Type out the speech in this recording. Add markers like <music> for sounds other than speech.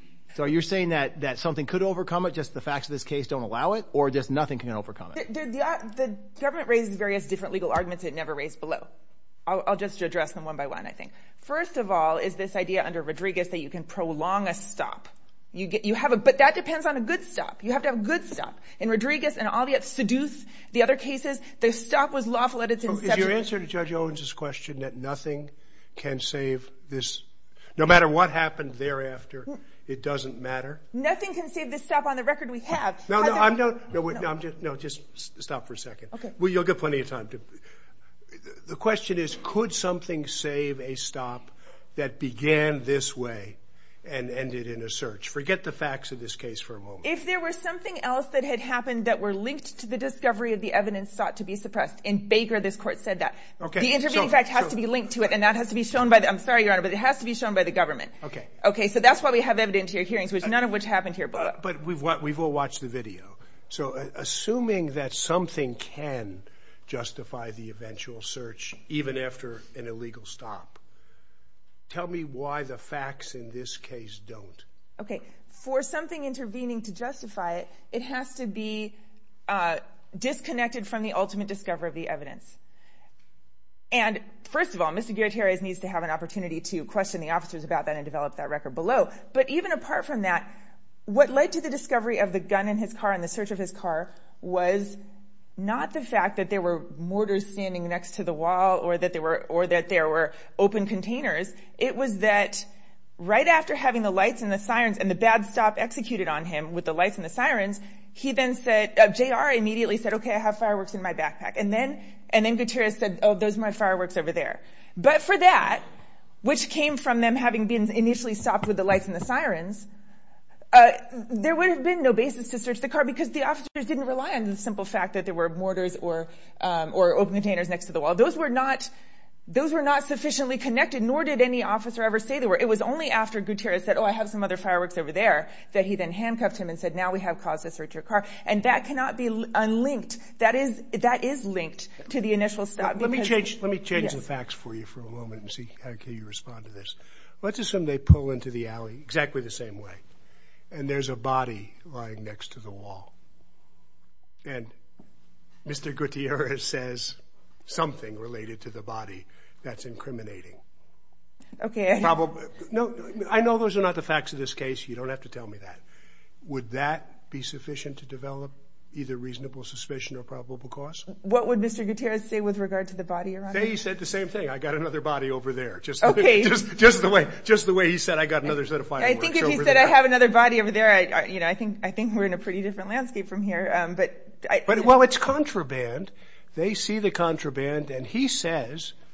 So you're saying that something could overcome it, just the facts of this case don't allow it, or just nothing can overcome it? The uh, government raises various different legal arguments it never raised below. I'll just address them one by one, I think. First of all is this idea under Rodriguez that you can prolong a stop. You get you have a but that depends on a good stop. You have to have a good stop. In Rodriguez and all the other Seduth, the other cases, the stop was lawful at its inception. Is your answer to Judge Owens' question that nothing can save this, no matter what happened thereafter, it doesn't matter? Nothing can save this stop on the record we have. No, no, I'm not, no, just stop for a second. Okay. Well, You'll get plenty of time. The question is, could something save a stop that began this way and ended in a search? Forget the facts of this case for a moment. If there was something else that had happened that were linked to the discovery of the evidence sought to be suppressed, in Baker this court said that. The intervening fact has to be linked to it, and that has to be shown by the, I'm sorry, Your Honor, but it has to be shown by the government. Okay. Okay, so that's why we have evidentiary hearings, which uh, none of which happened here below. But we've all watched the video. So uh, assuming that something can justify the eventual search, even after an illegal stop, tell me why the facts in this case don't. Okay. For something intervening to justify it, it has to be uh, disconnected from the ultimate discovery of the evidence. And first of all, Mr. Gutierrez needs to have an opportunity to question the officers about that and develop that record below. But even apart from that, what led to the discovery of the gun in his car and the search of his car was not the fact that there were mortars standing next to the wall or that they were or that there were open containers. It was that right after having the lights and the sirens and the bad stop executed on him with the lights and the sirens, he then said, uh, JR immediately said, okay, I have fireworks in my backpack. And then and then Gutierrez said, oh, those are my fireworks over there. But for that, which came from them having been initially stopped with the lights and the sirens, there would have been no basis to search the car because the officers didn't rely on the simple fact that there were mortars or um or open containers next to the wall. Those were not those were not sufficiently connected, nor did any officer ever say they were. It was only after Gutierrez said, oh, I have some other fireworks over there, that he then handcuffed him and said, now we have cause to search your car. And that cannot be unlinked. That is linked to the initial stop. Let me change let me change the facts for you for a moment and see how can you respond to this. Let's assume they pull into the alley exactly the same way, and there's a body lying next to the wall. And Mr. Gutierrez says something related to the body that's incriminating. Okay. No, I know those are not the facts of this case. You don't have to tell me that. Would that be sufficient to develop either reasonable suspicion or probable cause? What would Mr. Gutierrez say with regard to the body around him? He said the same thing. I got another body over there. Just the <laughs> way he said, I got another set of fireworks over there. I think if he said, I have another body over there, I think we're in a pretty different landscape from here. Um, but well, it's contraband. They see the contraband, and he says,